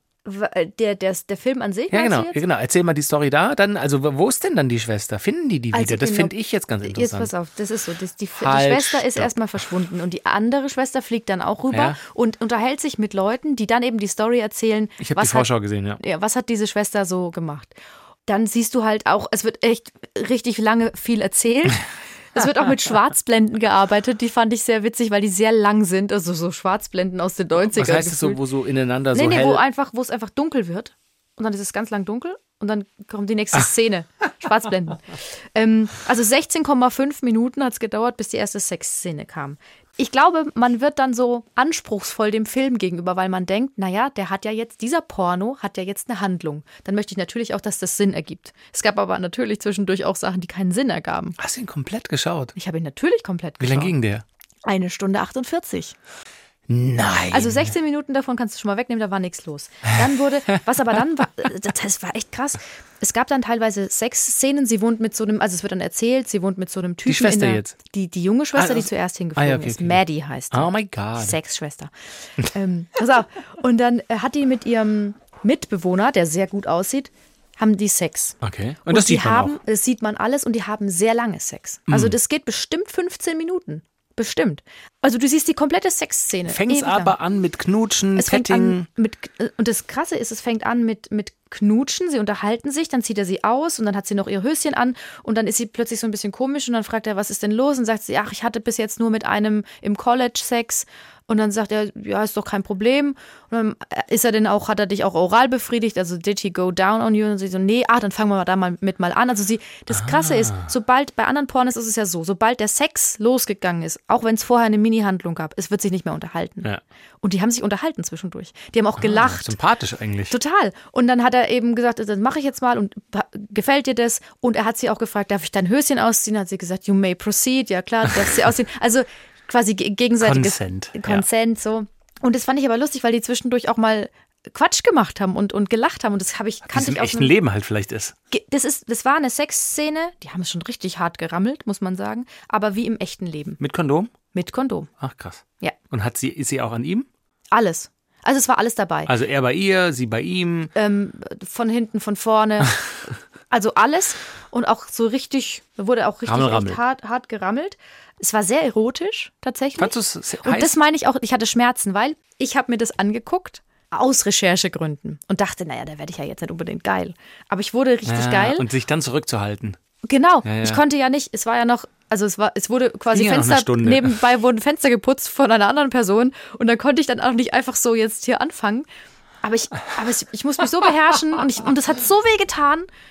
W- der, der, der Film an sich, Ja, genau, jetzt? genau. Erzähl mal die Story da. Dann, also wo ist denn dann die Schwester? Finden die die Also wieder? Das genau. finde ich jetzt ganz Jetzt interessant. pass auf, das ist so. Das, die, die Halt, Schwester ist erstmal verschwunden und die andere Schwester fliegt dann auch rüber Ja. und unterhält sich mit Leuten, die dann eben die Story erzählen. Ich habe die was hat- Vorschau gesehen, ja. ja, was hat diese Schwester so gemacht? Dann siehst du halt auch, es wird echt richtig lange viel erzählt. Es wird auch mit Schwarzblenden gearbeitet. Die fand ich sehr witzig, weil die sehr lang sind. Also so Schwarzblenden aus den 90ern. Was heißt es so, wo so ineinander Nee, so nee, hell? wo einfach, wo es einfach dunkel wird. Und dann ist es ganz lang dunkel. Und dann kommt die nächste Szene. Schwarzblenden. ähm, also 16,5 Minuten hat es gedauert, bis die erste Sexszene kam. Ich glaube, man wird dann so anspruchsvoll dem Film gegenüber, weil man denkt, naja, der hat ja jetzt, dieser Porno hat ja jetzt eine Handlung. Dann möchte ich natürlich auch, dass das Sinn ergibt. Es gab aber natürlich zwischendurch auch Sachen, die keinen Sinn ergaben. Hast du ihn komplett geschaut? Ich habe ihn natürlich komplett Wie geschaut. lange ging der? Eine Stunde 48. Nein. Also 16 Minuten davon kannst du schon mal wegnehmen, da war nichts los. Dann wurde, was aber dann war, das war echt krass. Es gab dann teilweise Sexszenen. Sie wohnt mit so einem, also es wird dann erzählt, sie wohnt mit so einem Typen. Schwester in der, jetzt? Die, die junge Schwester, Ah, die das- zuerst Ah, hingeflogen ja, okay, ist. okay. Maddie heißt die. Oh my God. Sexschwester. ähm, pass auf. Und dann äh, hat die mit ihrem Mitbewohner, der sehr gut aussieht, haben die Sex. Okay. Und, Und, das die sieht man haben, auch. Das sieht man alles und die haben sehr lange Sex. Also das geht bestimmt 15 Minuten. Bestimmt. Also du siehst die komplette Sexszene. Fängt aber an mit Knutschen, Es fängt Petting. an mit, und das Krasse ist, es fängt an mit, mit Knutschen, sie unterhalten sich, dann zieht er sie aus und dann hat sie noch ihr Höschen an und dann ist sie plötzlich so ein bisschen komisch und dann fragt er, was ist denn los? Und sagt sie, ach, ich hatte bis jetzt nur mit einem im College Sex. Und dann sagt er, ja, ist doch kein Problem. Und dann ist er denn auch, hat er dich auch oral befriedigt? Also did he go down on you? Und sie so, nee, ah, dann fangen wir da mal mit mal an. Also sie, das Krasse ist, Ah. sobald, bei anderen Pornos ist es ja so, sobald der Sex losgegangen ist, auch wenn es vorher eine Mini-Handlung gab, es wird sich nicht mehr unterhalten. Ja. Und die haben sich unterhalten zwischendurch. Die haben auch gelacht. Sympathisch eigentlich. Total. Und dann hat er eben gesagt, das mache ich jetzt mal und gefällt dir das? Und er hat sie auch gefragt, darf ich dein Höschen ausziehen? Hat sie gesagt, you may proceed. Ja klar, darf sie ausziehen. Also quasi ge- gegenseitiges Consent, ja. Consent so. Und das fand ich aber lustig, weil die zwischendurch auch mal Quatsch gemacht haben und, und gelacht haben. Und das habe ich, kannte im ich aus echten einem, Leben halt vielleicht ist. Das ist, das war eine Sexszene, die haben es schon richtig hart gerammelt, muss man sagen, aber wie im echten Leben. Mit Kondom? Mit Kondom. Ach krass. Ja. Und hat sie, ist sie auch an ihm? Alles. Also es war alles dabei. Also er bei ihr, sie bei ihm. ähm, von hinten, von vorne. Also alles und auch so richtig, wurde auch richtig hart, hart gerammelt. Es war sehr erotisch, tatsächlich. Es und heiß? das meine ich auch, ich hatte Schmerzen, weil ich habe mir das angeguckt aus Recherchegründen und dachte, naja, da werde ich ja jetzt nicht unbedingt geil. Aber ich wurde richtig Ja, geil. Und sich dann zurückzuhalten. Genau. Ja, ja. Ich konnte ja nicht, es war ja noch, also es war, es wurde quasi ja Fenster, nebenbei wurden Fenster geputzt von einer anderen Person und dann konnte ich dann auch nicht einfach so jetzt hier anfangen. Aber ich, aber ich, ich muss mich so beherrschen und ich, und das hat so weh getan.